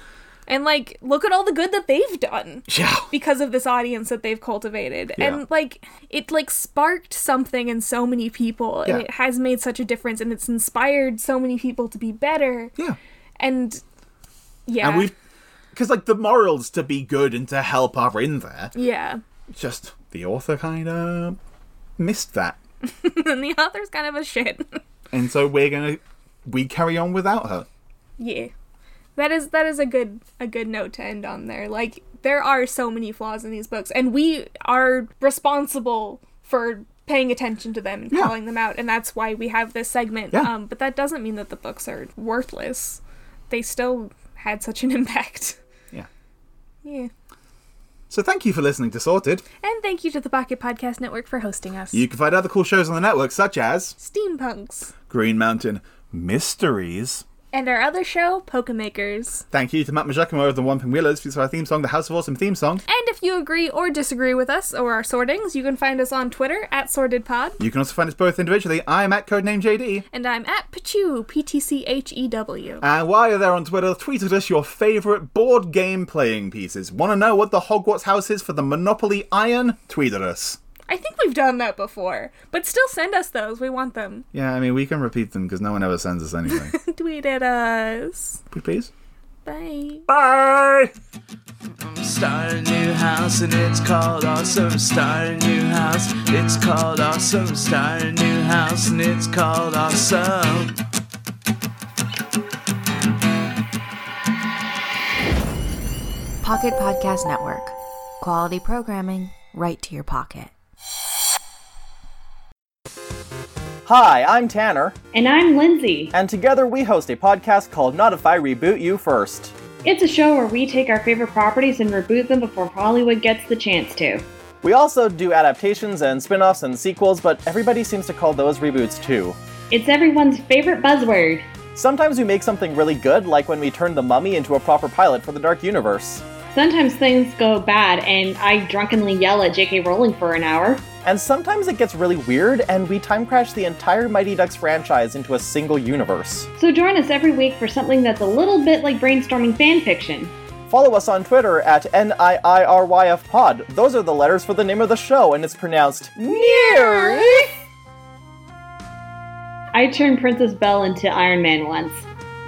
And like, look at all the good that they've done. Yeah. because of this audience that they've cultivated Yeah. and like it like sparked something in so many people and Yeah. it has made such a difference and it's inspired so many people to be better Yeah. and yeah And we've. Because, like, the morals to be good and to help are in there. yeah Just the author kind of missed that. and the author's kind of a shit. And so we're going to. We carry on without her. yeah. That is that is a good a good note to end on there. Like there are so many flaws in these books and we are responsible for paying attention to them and Yeah. calling them out and that's why we have this segment. Yeah. Um but that doesn't mean that the books are worthless. They still had such an impact. Yeah. Yeah. So thank you for listening to Sorted. And thank you to the Pocket Podcast Network for hosting us. You can find other cool shows on the network, such as Steampunks. Green Mountain Mysteries. And our other show, Pokemakers. Thank you to Matt Majakumo of the One Pin Wheelers for our theme song, the House of Awesome theme song. And if you agree or disagree with us or our sortings, you can find us on Twitter at SortedPod. You can also find us both individually. I am at Codename JD. And I'm at Pachew, P T C H E W. And while you're there on Twitter, tweet at us your favourite board game playing pieces. Want to know what the Hogwarts house is for the Monopoly Iron? Tweet at us. I think we've done that before, but still send us those. We want them. Yeah, I mean, we can repeat them because no one ever sends us anything. Tweet at us. Please? Bye. Bye! I'm starting a new house and it's called awesome. Starting a new house, it's called awesome. Starting a new house and it's called awesome. Pocket Podcast Network. Quality programming right to your pocket. Hi, I'm Tanner, And I'm Lindsay. and together we host a podcast called Not If I Reboot You First. It's a show where we take our favorite properties and reboot them before Hollywood gets the chance to. We also do adaptations and spin offs and sequels, but everybody seems to call those reboots too. It's everyone's favorite buzzword. Sometimes we make something really good, like when we turned The Mummy into a proper pilot for the Dark Universe. Sometimes things go bad, and I drunkenly yell at J.K. Rowling for an hour. And sometimes it gets really weird, and we time crash the entire Mighty Ducks franchise into a single universe. So join us every week for something that's a little bit like brainstorming fan fiction. Follow us on Twitter at NIIRYF Pod. Those are the letters for the name of the show, and it's pronounced Near. I turned Princess Belle into Iron Man once.